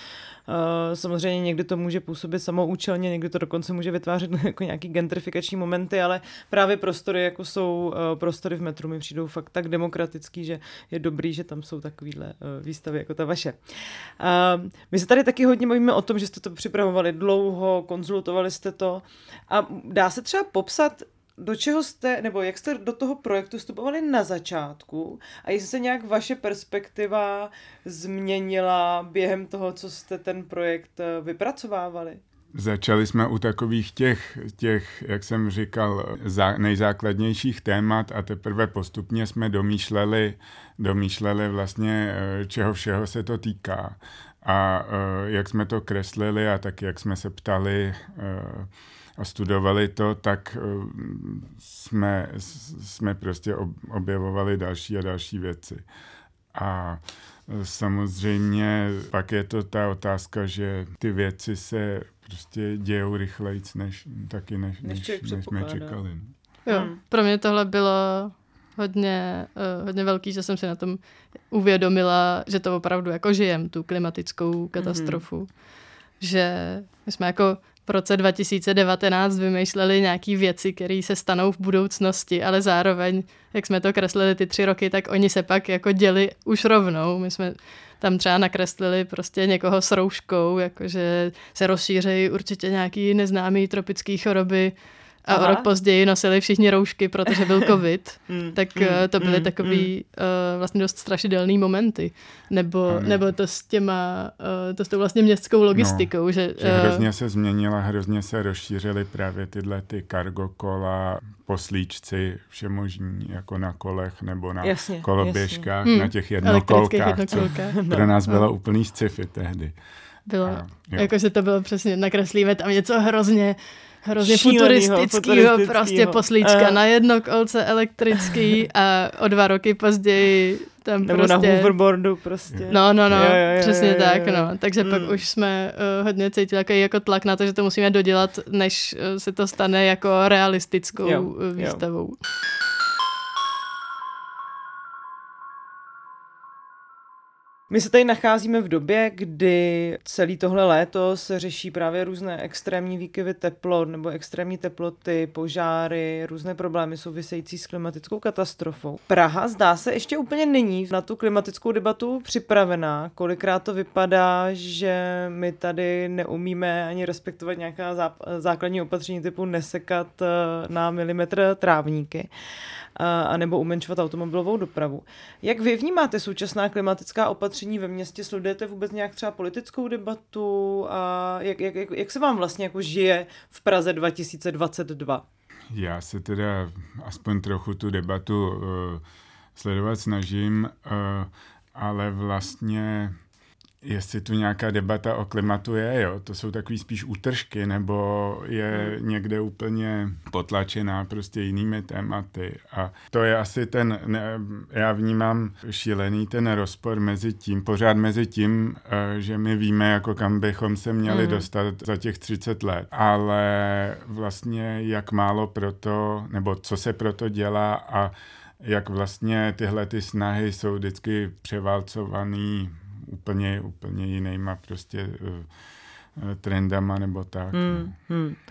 uh, samozřejmě někdy to může působit samoučelně, někdy to dokonce může vytvářet jako nějaký gentrifikační momenty, ale právě prostory, jako jsou uh, prostory v metru, mi přijdou fakt tak demokratický, že je dobrý, že tam jsou takovýhle uh, výstavy jako ta vaše. Uh, my se tady taky hodně mluvíme o tom, že jste to připravovali dlouho, konzultovali jste to a dá se třeba popsat, do čeho jste, nebo jak jste do toho projektu vstupovali na začátku a jestli se nějak vaše perspektiva změnila během toho, co jste ten projekt eh, vypracovávali? Začali jsme u takových těch, těch jak jsem říkal, zá, nejzákladnějších témat a teprve postupně jsme domýšleli, domýšleli vlastně, eh, čeho všeho se to týká. A eh, jak jsme to kreslili a tak, jak jsme se ptali a studovali to, tak eh, jsme, jsme prostě objevovali další a další věci. A eh, samozřejmě pak je to ta otázka, že ty věci se prostě dějou rychleji, než, taky než, než, než, než jsme čekali. Jo, hmm. pro mě tohle bylo hodně, uh, hodně velký, že jsem si na tom uvědomila, že to opravdu jako žijem, tu klimatickou katastrofu. Mm-hmm. Že my jsme jako roce 2019 vymýšleli nějaké věci, které se stanou v budoucnosti, ale zároveň, jak jsme to kreslili ty tři roky, tak oni se pak jako děli už rovnou. My jsme tam třeba nakreslili prostě někoho s rouškou, jakože se rozšířejí určitě nějaký neznámý tropický choroby, a Aha. o rok později nosili všichni roušky, protože byl covid, mm, tak mm, to byly mm, takový mm. Uh, vlastně dost strašidelný momenty. Nebo, mm. nebo to s těma, uh, to s tou vlastně městskou logistikou. No, že, že uh, hrozně se změnila, hrozně se rozšířily právě tyhle ty cargo kola, poslíčci, všemožní, jako na kolech nebo na jasně, koloběžkách, jasně. na těch jednokolkách, jednokolkách. co pro nás bylo no. úplný sci-fi tehdy. Bylo, jakože to bylo přesně, nakreslíme tam něco hrozně hrozně futuristického, prostě poslíčka uh. na jedno kolce elektrický a o dva roky později tam Nebo prostě... na hoverboardu prostě. No, no, no, jo, jo, jo, přesně jo, jo, tak, no. Takže mm. pak už jsme uh, hodně cítili jako, jako tlak na to, že to musíme dodělat, než uh, se to stane jako realistickou jo, výstavou. Jo. My se tady nacházíme v době, kdy celý tohle léto se řeší právě různé extrémní výkyvy teplot nebo extrémní teploty, požáry, různé problémy související s klimatickou katastrofou. Praha zdá se ještě úplně není na tu klimatickou debatu připravená. Kolikrát to vypadá, že my tady neumíme ani respektovat nějaká základní opatření typu nesekat eh, na milimetr trávníky. A, a nebo umenšovat automobilovou dopravu. Jak vy vnímáte současná klimatická opatření ve městě? Sledujete vůbec nějak třeba politickou debatu a jak, jak, jak, jak se vám vlastně jako žije v Praze 2022? Já se teda aspoň trochu tu debatu uh, sledovat snažím, uh, ale vlastně jestli tu nějaká debata o klimatu je, jo, to jsou takový spíš útržky, nebo je hmm. někde úplně potlačená prostě jinými tématy. A to je asi ten, ne, já vnímám šílený ten rozpor mezi tím, pořád mezi tím, eh, že my víme, jako kam bychom se měli hmm. dostat za těch 30 let, ale vlastně jak málo proto, nebo co se proto dělá a jak vlastně tyhle ty snahy jsou vždycky převálcovaný úplně, úplně jinýma prostě uh, trendama nebo tak. Hmm, no. hmm.